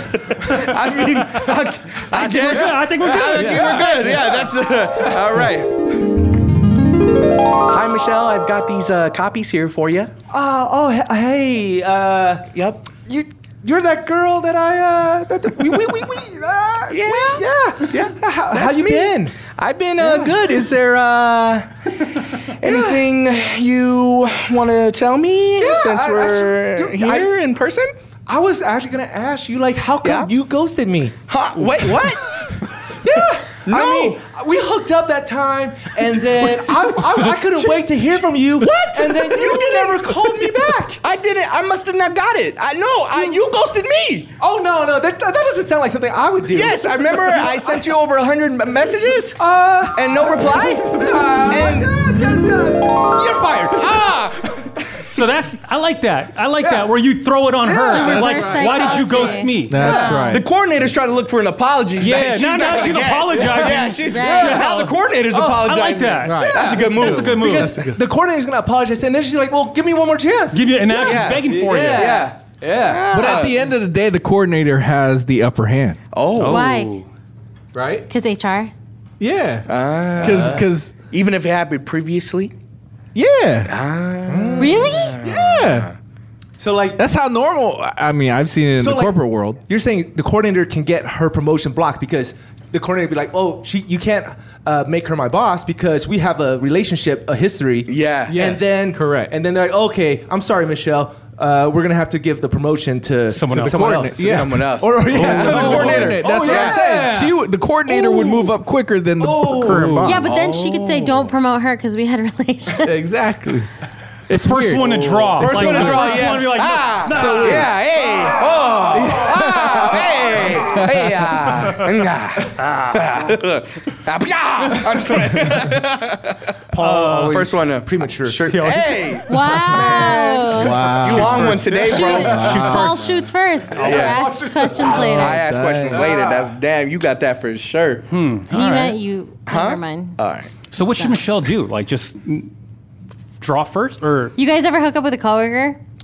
I mean, I, I, guess. good. I think we're I good. think Yeah. we're good. Yeah, that's uh, all right. Hi, Michelle. I've got these uh, copies here for you. Uh, oh, he- hey. Uh, yep. You, you're that girl that I. Uh, that, that- we, we, we, we. Uh, yeah. yeah. Yeah. How, how That's you me. been? I've been uh, good. Is there uh, anything you want to tell me Yeah, since I- I we're should- you- I- here in person? I was actually gonna ask you, like, how come you ghosted me? Huh? Wait, what? Yeah. No. I mean, we hooked up that time, and then I, I, I couldn't wait to hear from you. What? And then you, never called me back. I didn't. I must have not got it. I know. I, you ghosted me. Oh no, no, that, that doesn't sound like something I would do. Yes, I remember I sent you over 100 messages Uh, and no reply. oh and you're fired. ah, So that's I like that. I like that where you throw it on her. Reverse Like, why did you psychology. ghost me? That's the right. coordinator's trying to look for an apology. Yeah, now- now gonna she's get it. apologizing. Oh, Yeah, she's Right. now the coordinator's I apologizing. like that. Right. That's a good move. That's a good move. Because the coordinator's gonna apologize, and then she's like, "Well, give me one more chance." Give you and now Yeah. she's begging for you. Yeah. Yeah. yeah. But at the end of the day, the coordinator has the upper hand. Oh. Why? Right? Because HR. Yeah. Ah. Because, because even if it happened previously. Ah. yeah. Really? Yeah. So like, That's how normal. I mean, I've seen it in So, the like- corporate world. you're saying the coordinator can get her promotion blocked because the coordinator be like, "Oh, she, you can't uh, make her my boss because we have a relationship, a history." Yeah. and then correct. and then they're like, "Okay, I'm sorry, Michelle." Uh, we're gonna have to give the promotion to Someone to else. Someone Coordinate. else. Yeah. Someone else. Or, or- yeah, Oh. the coordinator. That's Oh, what yeah. Oh. I'm saying. She, would- the coordinator would move up quicker than the current boss. Yeah, but then she could say, "Don't promote her because we had a relationship." exactly. It's First weird. one to draw. First Like, one to the draw, first yeah. one to be like, no, ah, nah. so yeah, hey, oh, ah, hey, hey, ah, mm, ah, ah, ah, I'm sorry. Paul First one uh, to premature. Sure. Hey, wow. Wow. you long one today, Shoot, bro. Paul shoots first. Or asks questions later. I ask questions later. That's damn. You got that for sure. he meant you. Never mind. All Uh. right. So what should Michelle do? Like just mm, draw first or You guys ever hook up with a coworker?